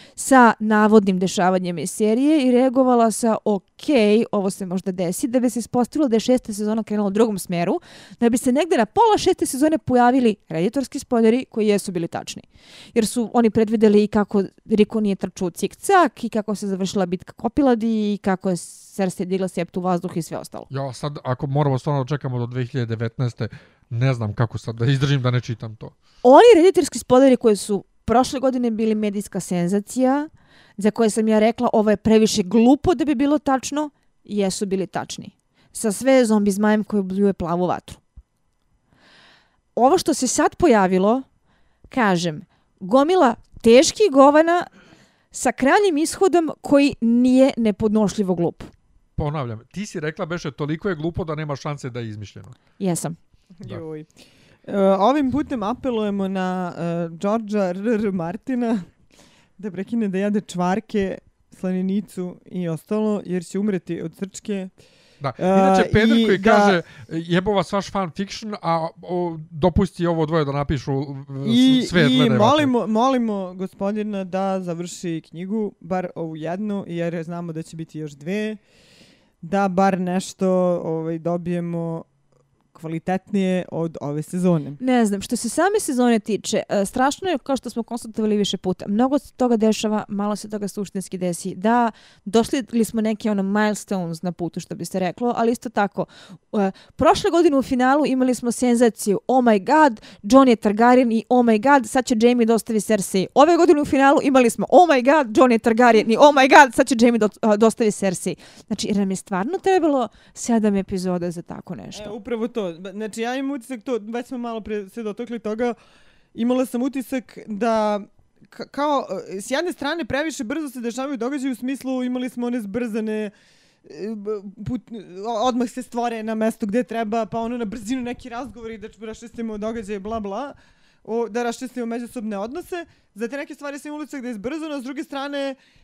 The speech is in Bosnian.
sa navodnim dešavanjem iz serije i reagovala sa ok, ovo se možda desi, da bi se ispostavilo da je šesta sezona krenula u drugom smeru, da bi se negde na pola šeste sezone pojavili reditorski spoljeri koji jesu bili tačni. Jer su oni predvideli i kako Riko nije trčao u cik-cak i kako se završila bitka Kopiladi i kako je Cersei digla septu vazduh i sve ostalo. Ja sad, ako moramo stvarno čekamo do 2019. Ne znam kako sad da izdržim da ne čitam to. Oni redditorski spoileri koji su prošle godine bili medijska senzacija, za koje sam ja rekla ovo je previše glupo da bi bilo tačno, jesu bili tačni. Sa sve zombi zmajem koji bljuje plavu vatru. Ovo što se sad pojavilo, kažem, gomila teških govana sa krajnjim ishodom koji nije nepodnošljivo glup. Ponavljam, ti si rekla Beše toliko je glupo da nema šanse da je izmišljeno. Jesam. Da. Joj. E, ovim putem apelujemo na uh, Đorđa R.R. Martina da prekine da jede čvarke, slaninicu i ostalo, jer će umreti od srčke. Da. A, Inače, Peder i koji da- kaže jebo vas vaš fan fiction, a o, dopusti ovo dvoje da napišu I, sve i molimo, molimo gospodina da završi knjigu, bar ovu jednu, jer znamo da će biti još dve, da bar nešto ovaj, dobijemo kvalitetnije od ove sezone. Ne znam, što se same sezone tiče, e, strašno je, kao što smo konstatovali više puta, mnogo se toga dešava, malo se toga suštinski desi. Da, došli smo neke ono milestones na putu, što bi se reklo, ali isto tako, e, prošle godine u finalu imali smo senzaciju, oh my god, Jon je Targaryen i oh my god, sad će Jaime dostavi Cersei. Ove godine u finalu imali smo, oh my god, Jon je Targaryen i oh my god, sad će Jaime dostavi Cersei. Znači, jer nam je stvarno trebalo sedam epizoda za tako nešto. E, upravo to. Znači, ja imam utisak to, već smo malo pre se dotakli toga, imala sam utisak da kao, e, s jedne strane previše brzo se dešavaju događaje u smislu imali smo one zbrzane e, put, odmah se stvore na mesto gde treba, pa ono na brzinu neki razgovori da raščistimo događaje, bla bla, o, da raščistimo međusobne odnose. Za te neke stvari sam imala utisak da je zbrzano, s druge strane,